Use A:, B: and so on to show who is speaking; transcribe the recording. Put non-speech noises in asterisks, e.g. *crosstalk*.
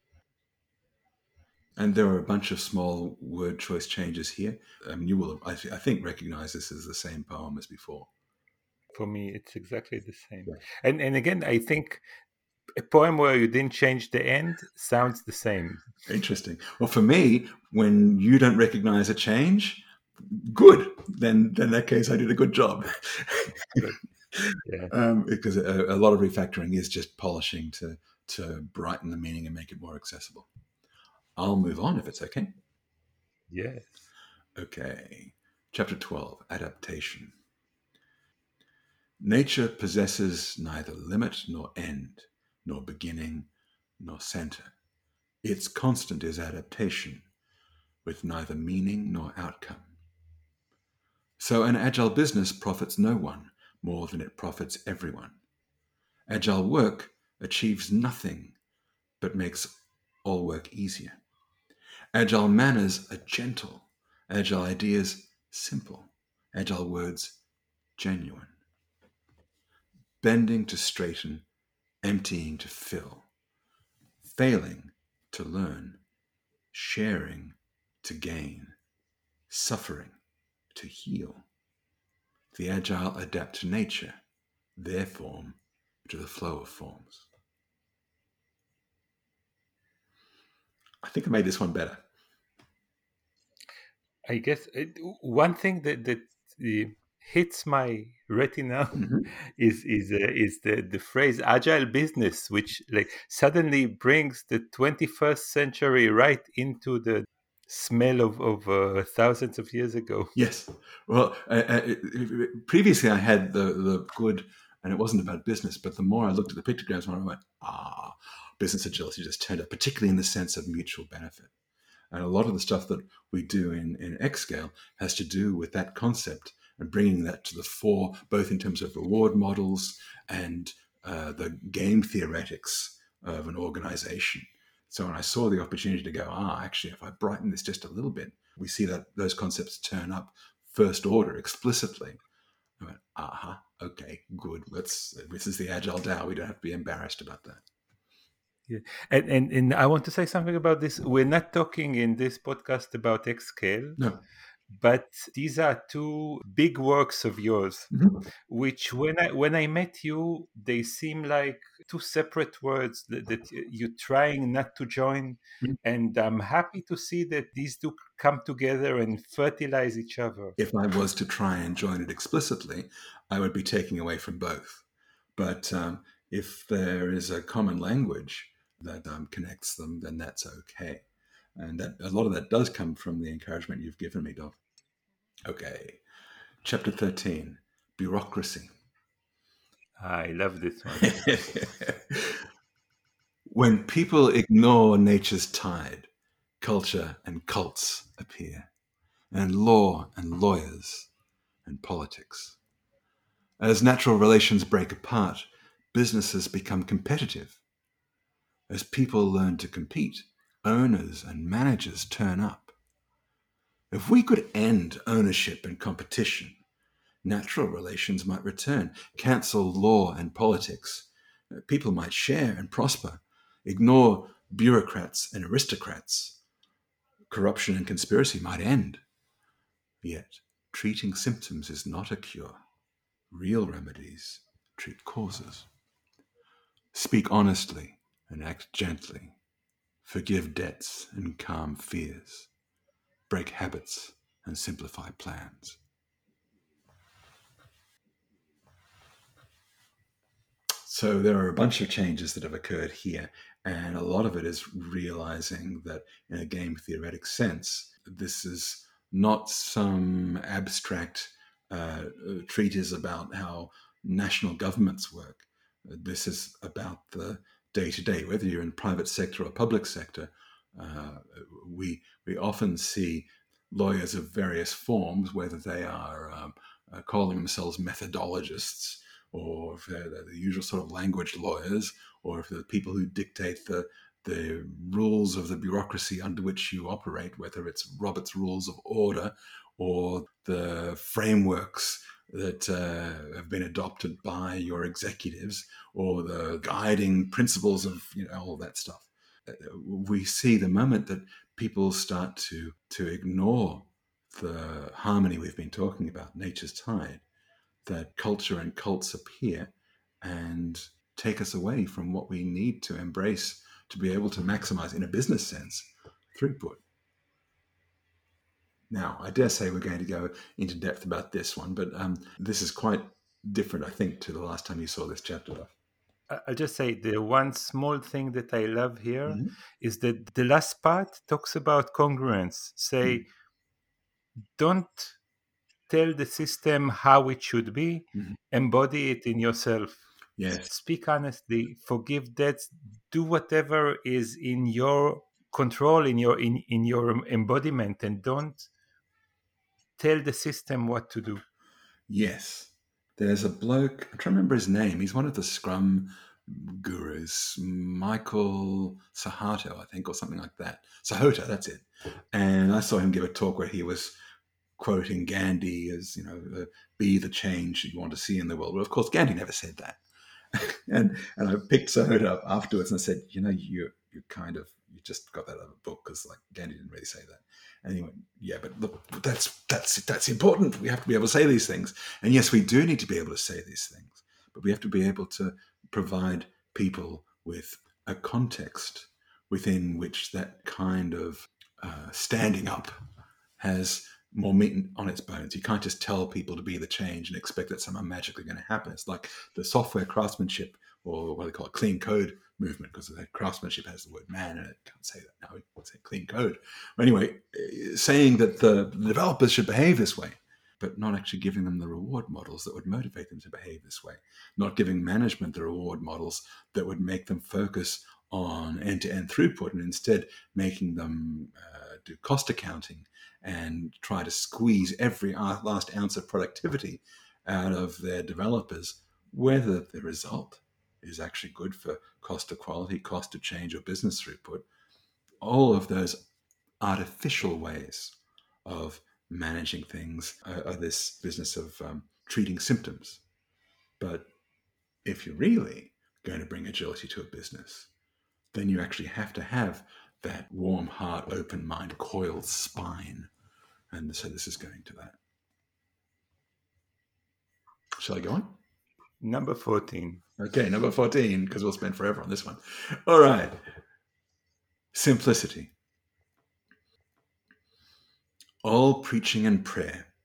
A: And there are a bunch of small word choice changes here. I mean, you will, I, th- I think, recognize this as the same poem as before.
B: For me, it's exactly the same. Yeah. And and again, I think a poem where you didn't change the end sounds the same.
A: Interesting. Well, for me, when you don't recognize a change, good. Then, then in that case, I did a good job. *laughs* yeah. um, because a, a, lot of refactoring is just polishing to to brighten the meaning and make it more accessible. I'll move on if it's okay.
B: Yes.
A: Okay. Chapter 12 Adaptation. Nature possesses neither limit nor end, nor beginning nor center. Its constant is adaptation, with neither meaning nor outcome. So an agile business profits no one more than it profits everyone. Agile work achieves nothing but makes all work easier. Agile manners are gentle, agile ideas simple, agile words genuine. Bending to straighten, emptying to fill, failing to learn, sharing to gain, suffering to heal. The agile adapt to nature, their form to the flow of forms. I think I made this one better.
B: I guess it, one thing that that uh, hits my retina mm-hmm. *laughs* is is uh, is the the phrase agile business, which like suddenly brings the 21st century right into the smell of, of uh, thousands of years ago.
A: Yes. Well, uh, uh, previously I had the, the good, and it wasn't about business, but the more I looked at the pictograms, more I went, ah, business agility just turned up, particularly in the sense of mutual benefit. And a lot of the stuff that we do in, in Xscale has to do with that concept and bringing that to the fore, both in terms of reward models and uh, the game theoretics of an organization. So when I saw the opportunity to go, ah, actually, if I brighten this just a little bit, we see that those concepts turn up first order explicitly. I went, aha, okay, good. Let's. This is the agile Tao. We don't have to be embarrassed about that.
B: Yeah. And, and and I want to say something about this. We're not talking in this podcast about Xscale.
A: No.
B: But these are two big works of yours
A: mm-hmm.
B: which when i when i met you they seem like two separate words that, that you're trying not to join mm-hmm. and i'm happy to see that these two come together and fertilize each other
A: if i was to try and join it explicitly i would be taking away from both but um, if there is a common language that um, connects them then that's okay and that a lot of that does come from the encouragement you've given me, Dov. Okay, chapter thirteen: bureaucracy.
B: I love this one. *laughs*
A: when people ignore nature's tide, culture and cults appear, and law and lawyers and politics. As natural relations break apart, businesses become competitive. As people learn to compete, owners and managers turn up. If we could end ownership and competition, natural relations might return, cancel law and politics. People might share and prosper, ignore bureaucrats and aristocrats. Corruption and conspiracy might end. Yet, treating symptoms is not a cure. Real remedies treat causes. Speak honestly and act gently forgive debts and calm fears, break habits and simplify plans. So there are a bunch of changes that have occurred here, and a lot of it is realizing that in a game theoretic sense, this is not some abstract uh, treatise about how national governments work. This is about the day to day, whether you're in private sector or public sector. Uh, we we often see lawyers of various forms, whether they are um, uh, calling themselves methodologists or if they're, the usual sort of language lawyers, or if the people who dictate the the rules of the bureaucracy under which you operate, whether it's Robert's Rules of Order or the frameworks that uh, have been adopted by your executives or the guiding principles of you know all that stuff. Uh, we see the moment that people start to to ignore the harmony we've been talking about, nature's tide, that culture and cults appear and take us away from what we need to embrace to be able to maximize in a business sense throughput. Now, I dare say we're going to go into depth about this one, but um, this is quite different, I think, to the last time you saw this chapter.
B: I'll just say the one small thing that I love here mm-hmm. is that the last part talks about congruence. Say, mm-hmm. don't tell the system how it should be, mm-hmm. embody it in yourself.
A: Yes.
B: Speak honestly, forgive debts, do whatever is in your control in your in, in your embodiment and don't tell the system what to do.
A: Yes. There's a bloke, trying to remember his name. He's one of the Scrum gurus, Michael Sahato, I think, or something like that. Sahota, that's it. And I saw him give a talk where he was quoting Gandhi as, you know, uh, be the change you want to see in the world. Well, of course, Gandhi never said that. *laughs* and and I picked Sahota up afterwards and I said, you know, you you kind of you just got that out of a book because like Gandhi didn't really say that. Went, yeah, but look, that's that's that's important. We have to be able to say these things. And yes, we do need to be able to say these things, but we have to be able to provide people with a context within which that kind of uh, standing up has more meat on its bones. You can't just tell people to be the change and expect that somehow magically going to happen. It's like the software craftsmanship or what they call it, clean code movement, because craftsmanship has the word man in it. Can't say that now. We say clean code. Anyway, eh, saying that the developers should behave this way, but not actually giving them the reward models that would motivate them to behave this way, not giving management the reward models that would make them focus on end-to-end throughput, and instead making them uh, do cost accounting and try to squeeze every last ounce of productivity out of their developers, whether the result is actually good for cost of quality, cost of change, or business throughput. All of those artificial ways of managing things are, are this business of um, treating symptoms. But if you're really going to bring agility to a business, then you actually have to have that warm heart, open mind, coiled spine. And so this is going to that. Shall I go on?
B: Number 14.
A: Okay, number 14, because we'll spend forever on this one. All right. Simplicity. All preaching and prayer,